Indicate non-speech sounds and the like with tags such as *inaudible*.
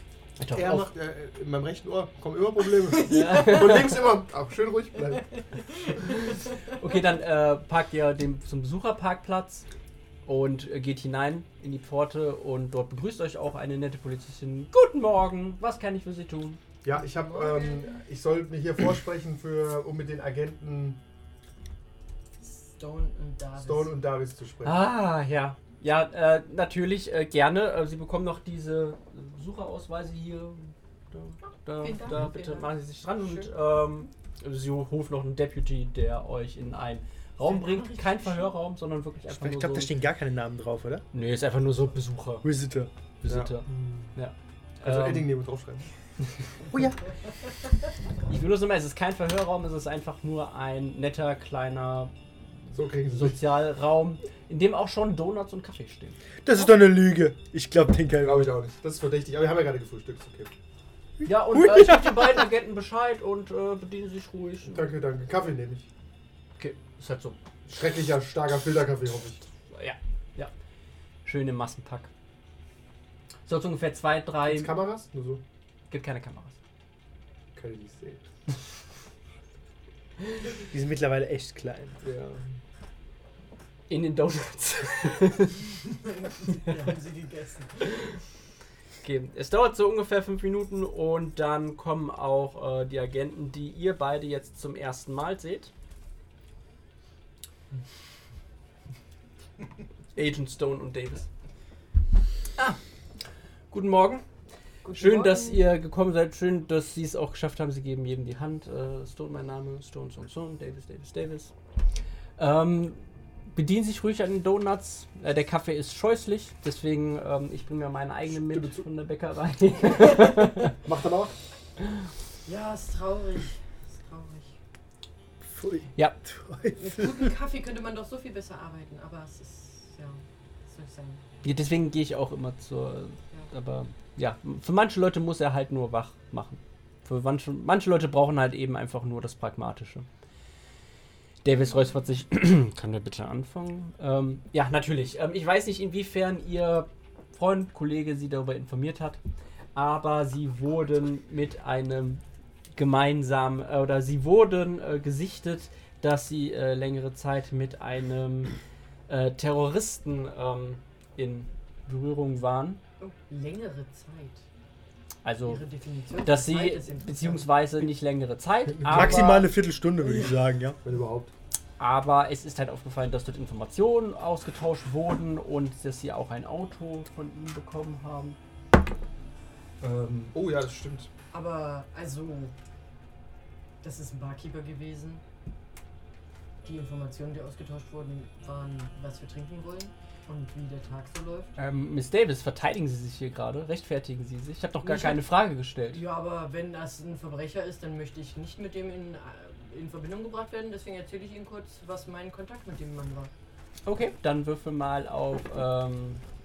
Hört doch Er auf. macht, äh, in meinem rechten Ohr kommen immer *laughs* Probleme. Ja. Und links immer, auch schön ruhig bleiben. Okay, dann äh, parkt ihr dem, zum Besucherparkplatz und äh, geht hinein in die Pforte und dort begrüßt euch auch eine nette Polizistin. Guten Morgen, was kann ich für Sie tun? Ja, ich habe, ähm, ich sollte mir hier vorsprechen für, um mit den Agenten Stone und Davis. Stone und Davis zu sprechen. Ah, ja. Ja, äh, natürlich, äh, gerne. Äh, Sie bekommen noch diese Besucherausweise hier. Da, da, Vielen Dank, da vielen bitte Dank. machen Sie sich dran und Schön. ähm, Sie ruft noch einen Deputy, der euch in einen Raum Sehr bringt. richtig Kein schön. Verhörraum, sondern wirklich einfach Ich nur glaube, da so. stehen gar keine Namen drauf, oder? Nee, ist einfach nur so Besucher, Visitor. Visitor. Ja. Also Ähm, Edding neben draufschreiben. Ich will nur sagen, es ist kein Verhörraum, es ist einfach nur ein netter, kleiner So kriegen sie es. Sozialraum, in dem auch schon Donuts und Kaffee stehen. Das ist doch eine Lüge. Ich glaube den kein. Glaube ich auch nicht. Das ist verdächtig. Aber wir haben ja gerade gefrühstückt. ist Okay. Ja, und *laughs* äh, ich gebe den beiden Agenten Bescheid und äh, bedienen sich ruhig. Danke, danke. Kaffee nehme ich. Okay, ist halt so. Schrecklicher, starker Filterkaffee, hoffe ich. Ja, ja. Schön im Massenpack. So, so ungefähr zwei, drei. Gibt's Kameras? Nur so. Gibt keine Kameras. Kann ich nicht sehen. Die sind mittlerweile echt klein. Ja. In den Donuts. *laughs* haben sie gegessen. Okay. Es dauert so ungefähr fünf Minuten und dann kommen auch äh, die Agenten, die ihr beide jetzt zum ersten Mal *laughs* seht. Agent Stone und Davis. Ah, guten Morgen. Guten Schön, Morgen. dass ihr gekommen seid. Schön, dass sie es auch geschafft haben. Sie geben jedem die Hand. Äh, Stone, mein Name. Stone, Stone, Stone. Davis, Davis, Davis. Ähm, bedienen sich ruhig an den Donuts. Äh, der Kaffee ist scheußlich. Deswegen, ähm, ich bringe mir meinen eigenen mit Stimme zu. von der Bäckerei. *laughs* Macht aber auch. Ja, ist traurig. Ist traurig. Pfui. ja, *laughs* *laughs* Mit gutem Kaffee könnte man doch so viel besser arbeiten, aber es ist. Ja, was soll ich sagen? ja, deswegen gehe ich auch immer zur... Aber ja, für manche Leute muss er halt nur wach machen. Für manche, manche Leute brauchen halt eben einfach nur das Pragmatische. Davis räuspert sich. *clears throat* Kann der bitte anfangen? Ähm, ja, natürlich. Ähm, ich weiß nicht, inwiefern Ihr Freund, Kollege Sie darüber informiert hat, aber Sie wurden mit einem gemeinsamen äh, oder Sie wurden äh, gesichtet, dass Sie äh, längere Zeit mit einem äh, Terroristen ähm, in Berührung waren. Oh, längere Zeit. Also, Ihre Definition. von dass Zeit sie, ist interessant. beziehungsweise nicht längere *laughs* Zeit, aber, Maximale Viertelstunde, würde ich sagen, ja. Wenn überhaupt. aber es ist halt aufgefallen, dass dort Informationen ausgetauscht wurden und dass sie auch ein Auto von ihm bekommen haben. Ähm, Oh ja, das stimmt. Aber, also. Das ist ein Barkeeper gewesen. Die Informationen, die ausgetauscht wurden, waren, was wir trinken wollen und wie der Tag so läuft. ähm, Miss Davis, verteidigen Sie sich hier gerade? Rechtfertigen Sie sich? Ich habe doch gar Ich hab- keine Frage gestellt. Ja, aber wenn das ein Verbrecher ist, dann möchte ich nicht mit dem in, äh, in Verbindung gebracht werden. Deswegen erzähle ich Ihnen kurz, was mein Kontakt mit dem Mann war. Okay, dann würfel mal auf ähm,